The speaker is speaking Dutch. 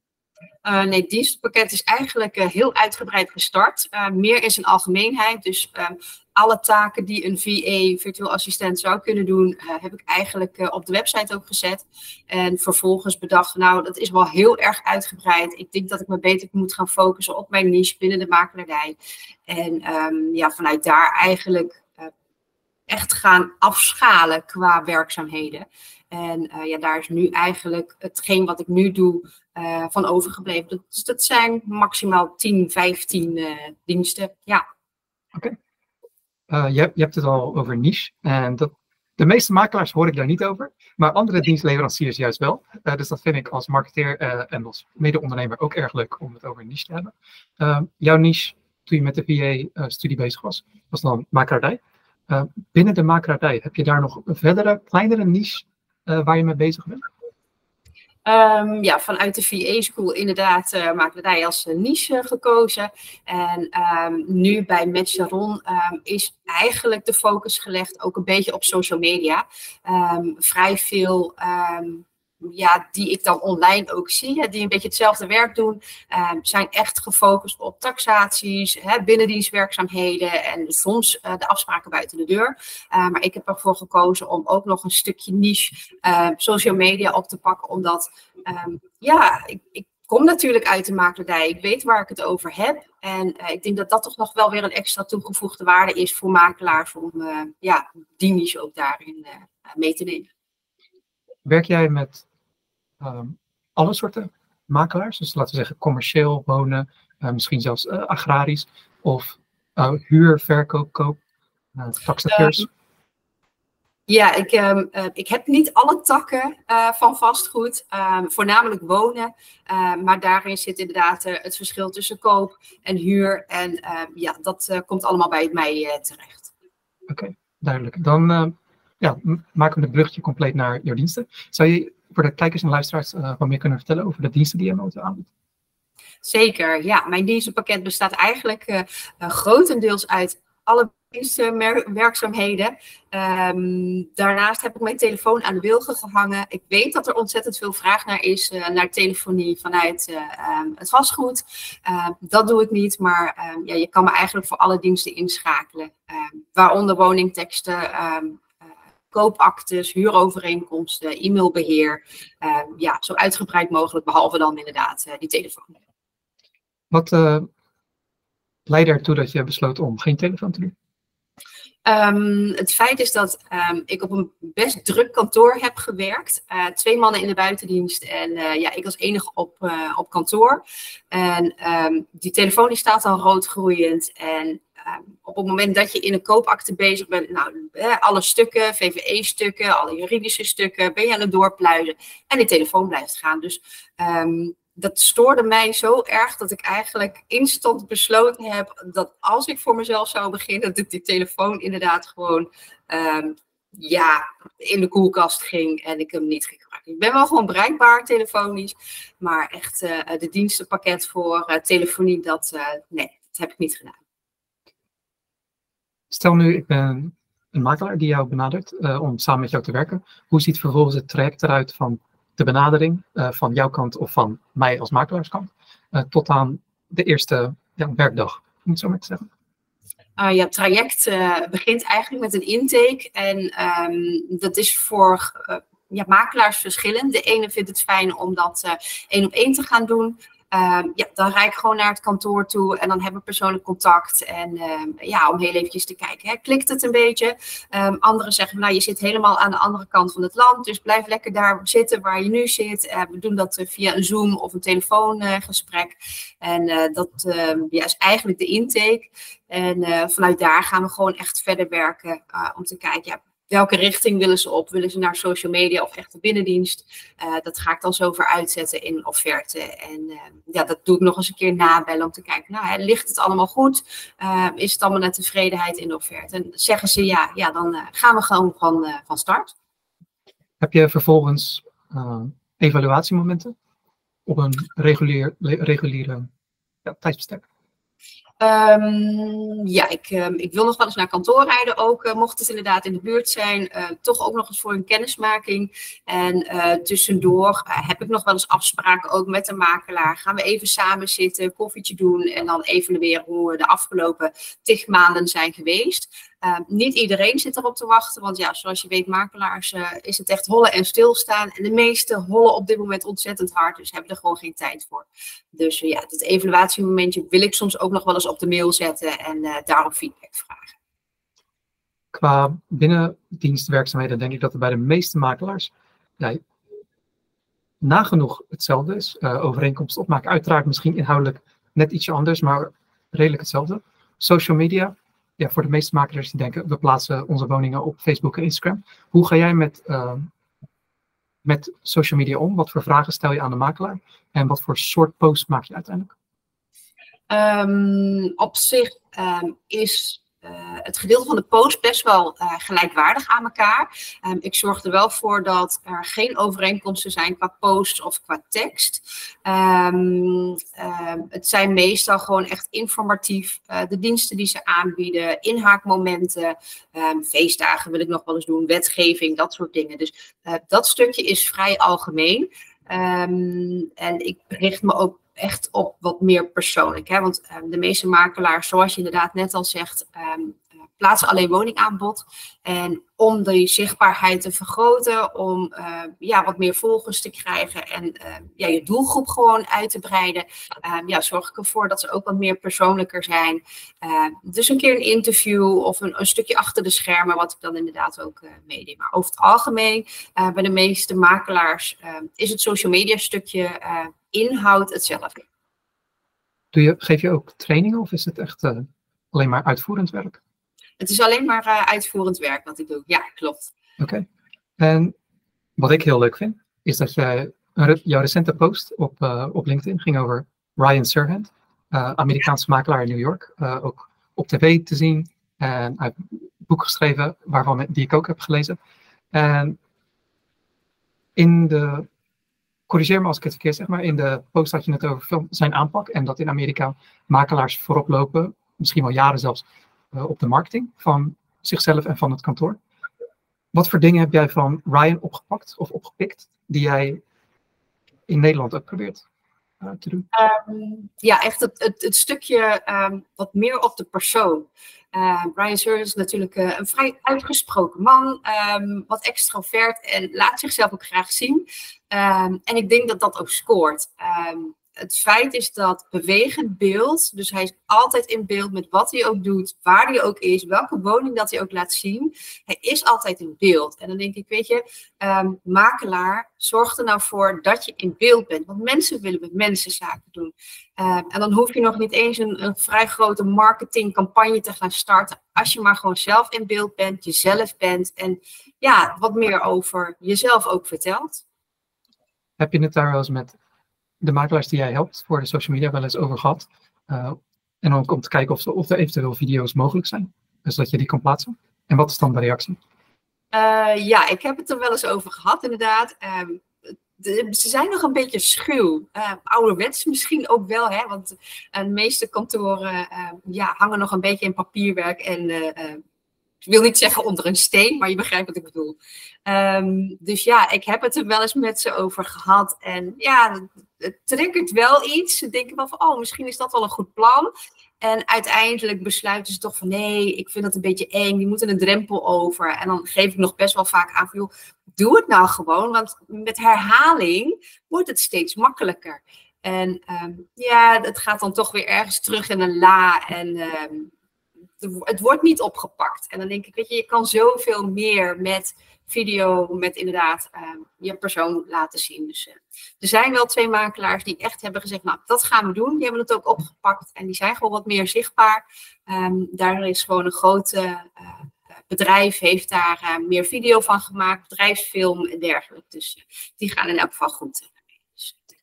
Uh, nee, het dienstpakket is eigenlijk uh, heel uitgebreid gestart. Uh, meer in zijn algemeenheid. Dus ehm, alle taken die een VA, virtueel assistent, zou kunnen doen, heb ik eigenlijk op de website ook gezet. En vervolgens bedacht, nou, dat is wel heel erg uitgebreid. Ik denk dat ik me beter moet gaan focussen op mijn niche binnen de makelaardij. En um, ja, vanuit daar eigenlijk echt gaan afschalen qua werkzaamheden. En uh, ja, daar is nu eigenlijk hetgeen wat ik nu doe uh, van overgebleven. Dus dat zijn maximaal 10, 15 uh, diensten. Ja. Oké. Okay. Eh, je, je, hebt het al over niche. En dat, de meeste makelaars hoor ik daar niet over. Maar andere dienstleveranciers juist wel. dus dat vind ik als marketeer en als mede-ondernemer ook erg leuk om het over niche te hebben. jouw niche, toen je met de VA-studie bezig was, was dan makelaardij. binnen de makelaardij, heb je daar nog een verdere, kleinere niche waar je mee bezig bent? Um, ja, vanuit de VA School inderdaad uh, wij als niche gekozen. En um, nu bij Metcharon um, ehm, is eigenlijk de focus gelegd ook een beetje op social media. vrij veel ja, die ik dan online ook zie, die een beetje hetzelfde werk doen, ehm, zijn echt gefocust op taxaties, hè, binnendienstwerkzaamheden en soms uh, de afspraken buiten de deur. Uh, maar ik heb ervoor gekozen om ook nog een stukje niche uh, social media op te pakken, omdat um, ja, ik, ik kom natuurlijk uit de makelaardij. Ik weet waar ik het over heb. En uh, ik denk dat dat toch nog wel weer een extra toegevoegde waarde is voor makelaars om ja, die niche ook daarin mee te nemen. Werk jij met um, alle soorten makelaars? Dus laten we zeggen commercieel, wonen, misschien zelfs agrarisch of huur, verkoop, koop, taxateurs? Um, ja, ik, um, uh, ik heb niet alle takken uh, van vastgoed, um, voornamelijk wonen. Uh, maar daarin zit inderdaad het verschil tussen koop en huur. En ehm, ja, dat komt allemaal bij mij terecht. Oké, okay, duidelijk. Dan ja, maken we het bruggetje compleet naar jouw diensten. Zou je voor de kijkers en luisteraars wat meer kunnen vertellen over de diensten die je Moto aanbiedt? Zeker, ja. Mijn dienstenpakket bestaat eigenlijk grotendeels uit alle werkzaamheden. Um, daarnaast heb ik mijn telefoon aan de wilgen gehangen. Ik weet dat er ontzettend veel vraag naar is, naar telefonie vanuit um, het vastgoed. Uh, dat doe ik niet, maar ja, je kan me eigenlijk voor alle diensten inschakelen. waaronder woningteksten, koopactes, huurovereenkomsten, e-mailbeheer. ja, zo uitgebreid mogelijk, behalve dan inderdaad die telefoon. Wat leidde ertoe dat je besloot om geen telefoon te doen? Um, het feit is dat um, ik op een best druk kantoor heb gewerkt. Uh, twee mannen in de buitendienst en uh, ja, ik als enige op, uh, op kantoor. En um, die telefoon die staat al rood groeiend. En op het moment dat je in een koopakte bezig bent, nou, alle stukken, VVE-stukken, alle juridische stukken, ben je aan het doorpluizen. En die telefoon blijft gaan. Dus dat stoorde mij zo erg dat ik eigenlijk instant besloten heb dat als ik voor mezelf zou beginnen, dat die telefoon inderdaad gewoon um, ja, in de koelkast ging en ik hem niet ging gebruiken. Ik ben wel gewoon bereikbaar telefonisch, maar echt uh, de dienstenpakket voor uh, telefonie, dat, uh, nee, dat heb ik niet gedaan. Stel nu, ik ben een makelaar die jou benadert om samen met jou te werken. Hoe ziet vervolgens het traject eruit van de benadering uh, van jouw kant of van mij als makelaarskant uh, tot aan de eerste ja, werkdag, om het zo maar te zeggen? Uh, ja, het traject begint eigenlijk met een intake en um, dat is voor ja, makelaars verschillend. De ene vindt het fijn om dat één op één te gaan doen. Um, ja, dan rijd ik gewoon naar het kantoor toe en dan hebben we persoonlijk contact. En um, ja, om heel eventjes te kijken, hè, klikt het een beetje? Um, anderen zeggen, nou, je zit helemaal aan de andere kant van het land, dus blijf lekker daar zitten waar je nu zit. We doen dat uh, via een Zoom of een telefoongesprek. En uh, dat is eigenlijk de intake. En vanuit daar gaan we gewoon echt verder werken om te kijken, ja, welke richting willen ze op? Willen ze naar social media of echt de binnendienst? Uh, dat ga ik dan zo voor uitzetten in offerte. En uh, ja, dat doe ik nog eens een keer nabellen om te kijken, nou, ligt het allemaal goed? Uh, is het allemaal naar tevredenheid in de offerte? En zeggen ze ja, ja dan gaan we gewoon van, van start. Heb je vervolgens evaluatiemomenten op een regulier, reguliere ja, tijdsbestek? Um, ja, ik, um, ik wil nog wel eens naar kantoor rijden ook, uh, mocht het inderdaad in de buurt zijn. Uh, toch ook nog eens voor een kennismaking. En uh, tussendoor heb ik nog wel eens afspraken ook met de makelaar. Gaan we even samen zitten, koffietje doen en dan evalueren hoe de afgelopen tig maanden zijn geweest. Uh, niet iedereen zit erop te wachten, want ja, zoals je weet, makelaars uh, is het echt hollen en stilstaan. En de meeste hollen op dit moment ontzettend hard, dus hebben er gewoon geen tijd voor. Dus uh, ja, het evaluatiemomentje wil ik soms ook nog wel eens op de mail zetten en daarop feedback vragen. Qua binnendienstwerkzaamheden denk ik dat er bij de meeste makelaars nagenoeg hetzelfde is. overeenkomsten opmaken, uiteraard misschien inhoudelijk net ietsje anders, maar redelijk hetzelfde. Social media, ja, voor de meeste makelaars die denken, we plaatsen onze woningen op Facebook en Instagram. Hoe ga jij met, uh, met social media om? Wat voor vragen stel je aan de makelaar? En wat voor soort posts maak je uiteindelijk? Um, op zich um, is het gedeelte van de post best wel gelijkwaardig aan elkaar. Ehm, ik zorg er wel voor dat er geen overeenkomsten zijn qua post of qua tekst. Ehm, het zijn meestal gewoon echt informatief. de diensten die ze aanbieden, inhaakmomenten, feestdagen wil ik nog wel eens doen, wetgeving, dat soort dingen. Dus dat stukje is vrij algemeen. En ik richt me ook echt op wat meer persoonlijk. Hè? Want um, de meeste makelaars, zoals je inderdaad net al zegt, um, plaatsen alleen woningaanbod. En om die zichtbaarheid te vergroten, om uh, ja, wat meer volgers te krijgen en ja, je doelgroep gewoon uit te breiden, ja, zorg ik ervoor dat ze ook wat meer persoonlijker zijn. dus een keer een interview of een, een, stukje achter de schermen, wat ik dan inderdaad ook meedeed. Maar over het algemeen, bij de meeste makelaars, is het social media stukje inhoud hetzelfde. Doe je, geef je ook trainingen of is het echt alleen maar uitvoerend werk? Het is alleen maar uh, uitvoerend werk wat ik doe. Ja, klopt. Oké. En wat ik heel leuk vind, is dat jij, jouw recente post op, uh, op LinkedIn ging over Ryan Serhant, Amerikaanse makelaar in New York. ook op tv te zien en uit boek geschreven, waarvan die ik ook heb gelezen. En in de, corrigeer me als ik het verkeerd zeg, maar in de post had je het over zijn aanpak en dat in Amerika makelaars voorop lopen, misschien wel jaren zelfs, uh, op de marketing van zichzelf en van het kantoor. Wat voor dingen heb jij van Ryan opgepakt of opgepikt die jij in Nederland ook probeert? Um, ja, echt het, het, het stukje um, wat meer op de persoon. Uh, Brian Sur is natuurlijk uh, een vrij uitgesproken man, wat extrovert en laat zichzelf ook graag zien. en ik denk dat dat ook scoort het feit is dat bewegend beeld, dus hij is altijd in beeld met wat hij ook doet, waar hij ook is, welke woning dat hij ook laat zien. Hij is altijd in beeld. En dan denk ik, weet je, um, makelaar, zorg er nou voor dat je in beeld bent. Want mensen willen met mensen zaken doen. Um, en dan hoef je nog niet eens een, een vrij grote marketingcampagne te gaan starten. Als je maar gewoon zelf in beeld bent, jezelf bent en ja, wat meer over jezelf ook vertelt. Heb je het daar wel eens met de makelaars die jij helpt voor de social media wel eens over gehad. Uh, en ook om te kijken of, of er eventueel video's mogelijk zijn. Dus dat je die kan plaatsen. En wat is dan de reactie? Uh, ja, ik heb het er wel eens over gehad, inderdaad. De, ze zijn nog een beetje schuw. Uh, ouderwets misschien ook wel, hè? want de meeste kantoren ja, hangen nog een beetje in papierwerk en ik wil niet zeggen onder een steen, maar je begrijpt wat ik bedoel. Dus ja, ik heb het er wel eens met ze over gehad. En ja, het triggert wel iets. Ze denken wel van, oh, misschien is dat wel een goed plan. En uiteindelijk besluiten ze toch van, nee, ik vind dat een beetje eng. Die moeten een drempel over. En dan geef ik nog best wel vaak aan van, joh, doe het nou gewoon. Want met herhaling wordt het steeds makkelijker. En um, ja, het gaat dan toch weer ergens terug in een la. En um, het wordt niet opgepakt. En dan denk ik, weet je, je kan zoveel meer met video, met inderdaad uh, je persoon laten zien. Dus uh, er zijn wel twee makelaars die echt hebben gezegd, nou, dat gaan we doen. Die hebben het ook opgepakt en die zijn gewoon wat meer zichtbaar. Um, daar is gewoon een grote uh, bedrijf, heeft daar meer video van gemaakt, bedrijfsfilm en dergelijke. Dus die gaan in elk geval goed. Dus,